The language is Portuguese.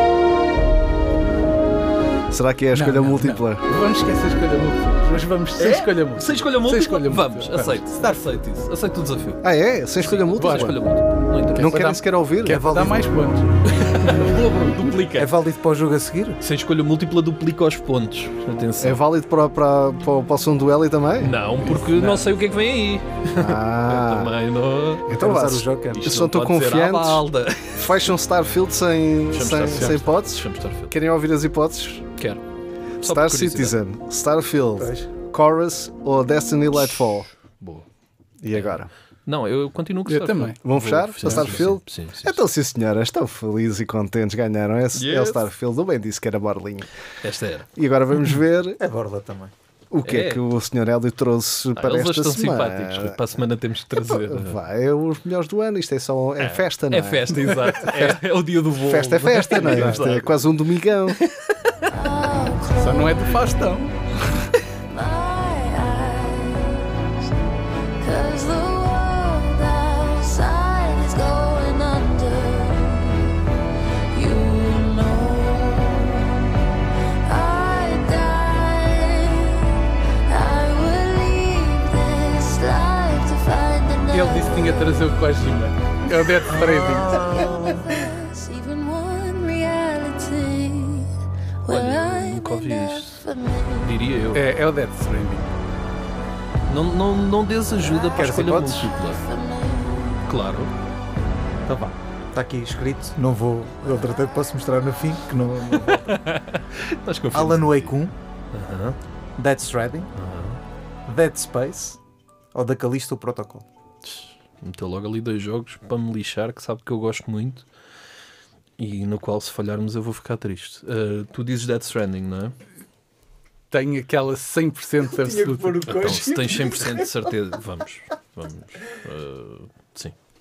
Será que é a escolha múltipla? Vamos esquecer a escolha múltipla. Mas vamos sem escolha múltipla. É? Sem escolha múltipla? É? Sem escolha múltipla. Vamos, aceito. Está aceito isso. Aceito o desafio. Ah, é? Sem escolha múltipla? Sem escolha múltipla. Não interessa. Não Dá- querem sequer ouvir? Quer dar mais pontos. É Duplica. válido para o jogo a seguir? Sem escolha múltipla, duplica os pontos. Atenção. É válido para, para, para, para o som do Hélio também? Não, porque não. sei o que é que vem aí. Ah, Também não. então vá. Usar o Joker. Isto só não estou pode ser à confiante. balda. Fecham Starfield sem, Fechamos sem, Starfield. sem hipóteses? Deixa-me Starfield. Querem ouvir as hipóteses? Quero. Só Star por curiosidade. Citizen, Starfield, Chorus ou Destiny Lightfall? Boa. E agora? Não, eu continuo com Eu Starfield. também. Vão fechar? Para Sim, sim, Starfield? Sim, sim. sim. Então, sim, senhora, estão felizes e contentes, ganharam. É, é o Yes. Starfield, eu bem disse que era Borlinho. Esta era. E agora vamos ver É borla também. o que é, É. que o Sr. Hélio trouxe Ah, para eles esta estão semana. simpáticos. Para a semana temos de trazer. Vai, é os melhores do ano, isto é só é festa, não é? É festa, exato. É, é o dia do voo. Festa é festa, não é? Isto é quase um domingão. Só não é do Faustão. my eyes. 'Cause the world outside is going under. You know I died. I would leave this life to find Ele E disse que tinha de another. trazer o Kojima. É o Death Stranding. There's even one reality where Olha, I'm nunca ouvi enough isto. for me. Diria eu. É, é o Death Stranding. Não, não, não des Ah, ajuda para a Queres escolha hipóteses? múltipla. Claro. Tá vá. Está aqui escrito. Não vou. Eu tratei, posso mostrar no fim que não. não- Estás confuso. Alan Wake 1. Dead Stranding. Dead Space. Ou da Calista o Protocol. Meteu logo ali dois jogos para me lixar, que sabe que eu gosto muito. E no qual, se falharmos, eu vou ficar triste. Ah, tu dizes Dead Stranding, não é? Tem aquela 100% absoluta. Então, se tens 100% de certeza, vamos. Vamos. Ah, sim.